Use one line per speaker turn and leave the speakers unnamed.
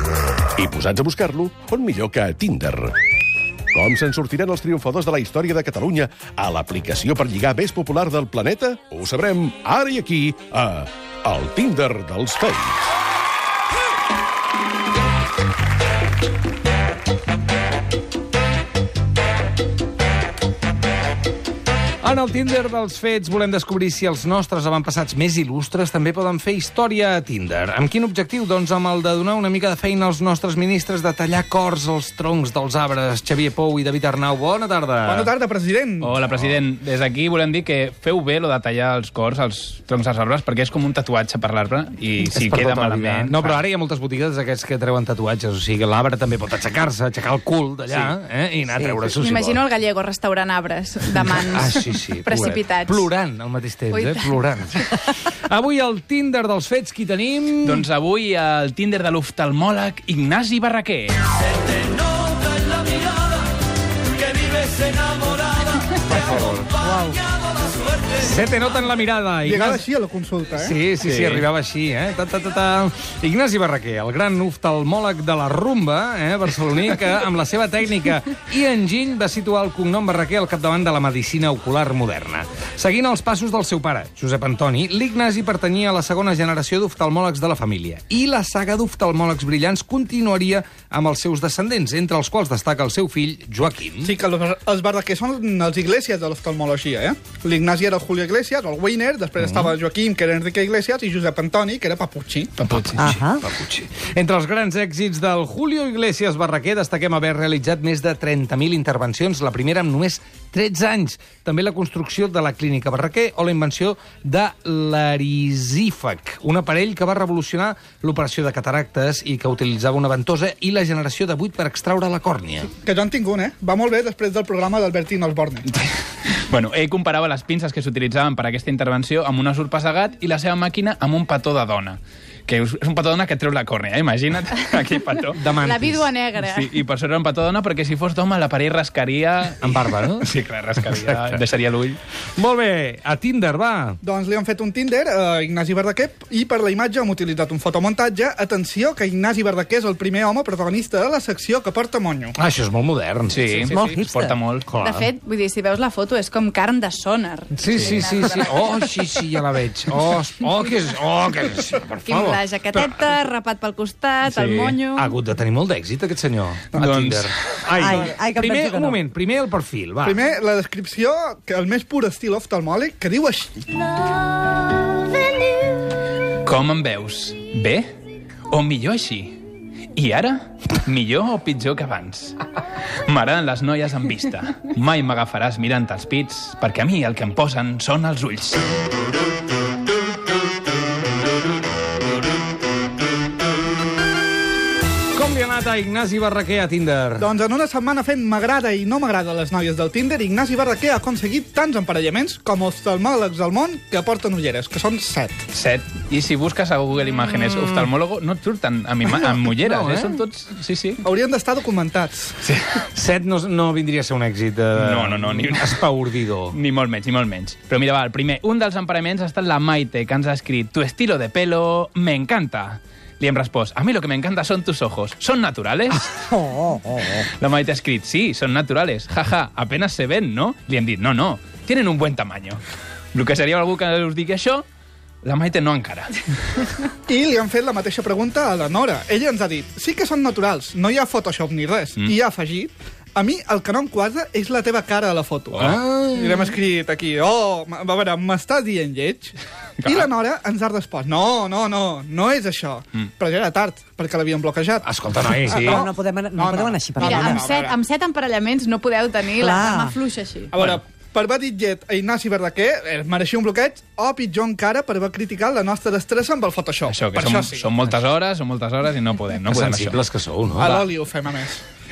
I posats a buscar-lo, on millor que a Tinder. Com se'n sortiran els triomfadors de la història de Catalunya a l'aplicació per lligar més popular del planeta? Ho sabrem ara i aquí, a El Tinder dels Feis.
En el Tinder dels fets volem descobrir si els nostres avantpassats més il·lustres també poden fer història a Tinder. Amb quin objectiu? Doncs amb el de donar una mica de feina als nostres ministres de tallar cors als troncs dels arbres. Xavier Pou i David Arnau, bona tarda.
Bona tarda, president.
Oh,
Hola, president. Des d'aquí volem dir que feu bé lo de tallar els cors, els troncs dels arbres, perquè és com un tatuatge per l'arbre i si
És per
queda
tota la vida.
malament...
No, però ara hi ha moltes botigues d'aquests que treuen tatuatges, o sigui que l'arbre també pot aixecar-se, aixecar el cul d'allà sí. eh? i anar sí, a treure-s'ho. si
M'imagino
vol.
el gallego restaurant arbres de mans
Ah, sí, sí. pobret.
precipitats.
Plorant al mateix temps,
Ui,
eh?
tant.
Plorant. Avui al Tinder dels fets, qui tenim?
Doncs avui al Tinder de l'oftalmòleg Ignasi Barraquer.
Se te nota en la mirada. Ignasi.
Llegada així a la consulta, eh?
Sí, sí, sí, sí, arribava així, eh? Ta, ta, ta, ta. Ignasi Barraquer, el gran oftalmòleg de la rumba, eh, barceloní, que amb la seva tècnica i enginy va situar el cognom Barraquer al capdavant de la medicina ocular moderna. Seguint els passos del seu pare, Josep Antoni, l'Ignasi pertanyia a la segona generació d'oftalmòlegs de la família i la saga d'oftalmòlegs brillants continuaria amb els seus descendents, entre els quals destaca el seu fill, Joaquim.
Sí, que els, els barraquers són els Iglesias de l'oftalmologia, eh? L'Ignasi era el Julio Iglesias, el Weiner, després mm. estava el Joaquim, que era Enrique Iglesias, i Josep Antoni, que era Papucci.
Papuchi.
Ahà.
Papucci. Entre els grans èxits del Julio Iglesias Barraquer destaquem haver realitzat més de 30.000 intervencions, la primera amb només 13 anys. També la construcció de la clínica Barraquer o la invenció de l'arisífac, un aparell que va revolucionar l'operació de cataractes i que utilitzava una ventosa i la generació de buit per extraure la còrnia.
Que jo en tinc un, eh? Va molt bé després del programa d'Albertín Osborne.
Bueno, ell comparava les pinces que s'utilitzaven per a aquesta intervenció amb un osur passegat i la seva màquina amb un petó de dona. Que és un petó de dona que treu la còrnea, eh? imagina't, aquell petó.
De mantis.
La vídua negra.
Sí, I per sort era un petó de dona, perquè si fos d'home l'aparell rascaria...
Amb barba, no?
Sí, clar, rascaria, deixaria l'ull.
Molt bé, a Tinder, va.
Doncs li han fet un Tinder a Ignasi Verdaquer i per la imatge hem utilitzat un fotomuntatge. Atenció, que Ignasi Verdaquer és el primer home protagonista de la secció que porta monyo.
Ah, això és molt modern.
Sí, sí, sí,
molt
sí, es
hipster.
porta molt.
Clar.
De fet, vull dir, si veus la foto, és com carn de sònar.
Sí, sí, sí, sí. Oh, sí, sí, ja la veig. Oh, oh que és... Oh, que és... Per
Amb
favor.
la
eh,
jaqueteta, rapat pel costat, el monyo...
Ha hagut de tenir molt d'èxit, aquest senyor, a
Doncs-
Tinder.
Ai, ai, que em
primer,
penso que
un
no.
moment, primer el perfil, va.
Primer, la descripció, que el més pur estil oftalmòlic, que diu així.
Com em veus? Bé? O millor així? I ara? Millor o pitjor que abans? M'agraden les noies en vista. Mai m'agafaràs mirant els pits, perquè a mi el que em posen són els ulls.
Com li ha anat a Ignasi Barraquer a Tinder?
Doncs en una setmana fent m'agrada i no m'agrada les noies del Tinder, Ignasi Barraquer ha aconseguit tants emparellaments com oftalmòlegs del món que porten ulleres, que són set.
Set. I si busques a Google Imágenes oftalmòlogo, no et surten amb, ima- amb ulleres,
No,
no, eh?
eh?
Són tots... Sí, sí.
Haurien d'estar documentats.
sí.
Set no, no vindria a ser un èxit eh,
No, no, no, ni una.
espaordidor.
Ni molt menys, ni molt menys. Però mira, va, el primer, un dels emparaments ha estat la Maite, que ens ha escrit Tu estilo de pelo me encanta. Li hem respost, a mi lo que me encanta son tus ojos. ¿Son naturales?
Oh, oh, oh.
La Maite ha escrit, sí, son naturales. Jaja, apenas se ven, ¿no? Li hem dit, no, no, tienen un buen tamaño. El que seria algú que us digui això, la Maite no encara.
I li han fet la mateixa pregunta a la Nora. Ella ens ha dit, sí que són naturals, no hi ha Photoshop ni res. Mm. I ha afegit, a mi el que no em quadra és la teva cara a la foto.
Ah.
I l'hem escrit aquí, oh, m- a veure, m'estàs dient lleig? I la Nora ens ha respost, no, no, no, no és això. Mm. Però ja era tard, perquè l'havien bloquejat.
Escolta, noi, eh, sí.
no, no podem anar- no podem anar així per la
Mira,
no, no,
amb set, amb set emparellaments no podeu tenir la
Clar.
cama fluixa així.
A veure, per haver dit llet a Ignasi Verdaquer, eh, mereixia un bloqueig, o pitjor encara, per haver criticat la nostra destressa amb el Photoshop.
Això, que
per
som,
sí.
són moltes hores, són moltes hores i no podem, no
que
podem això.
sensibles que sou, no?
A
Va.
l'oli ho fem, a més.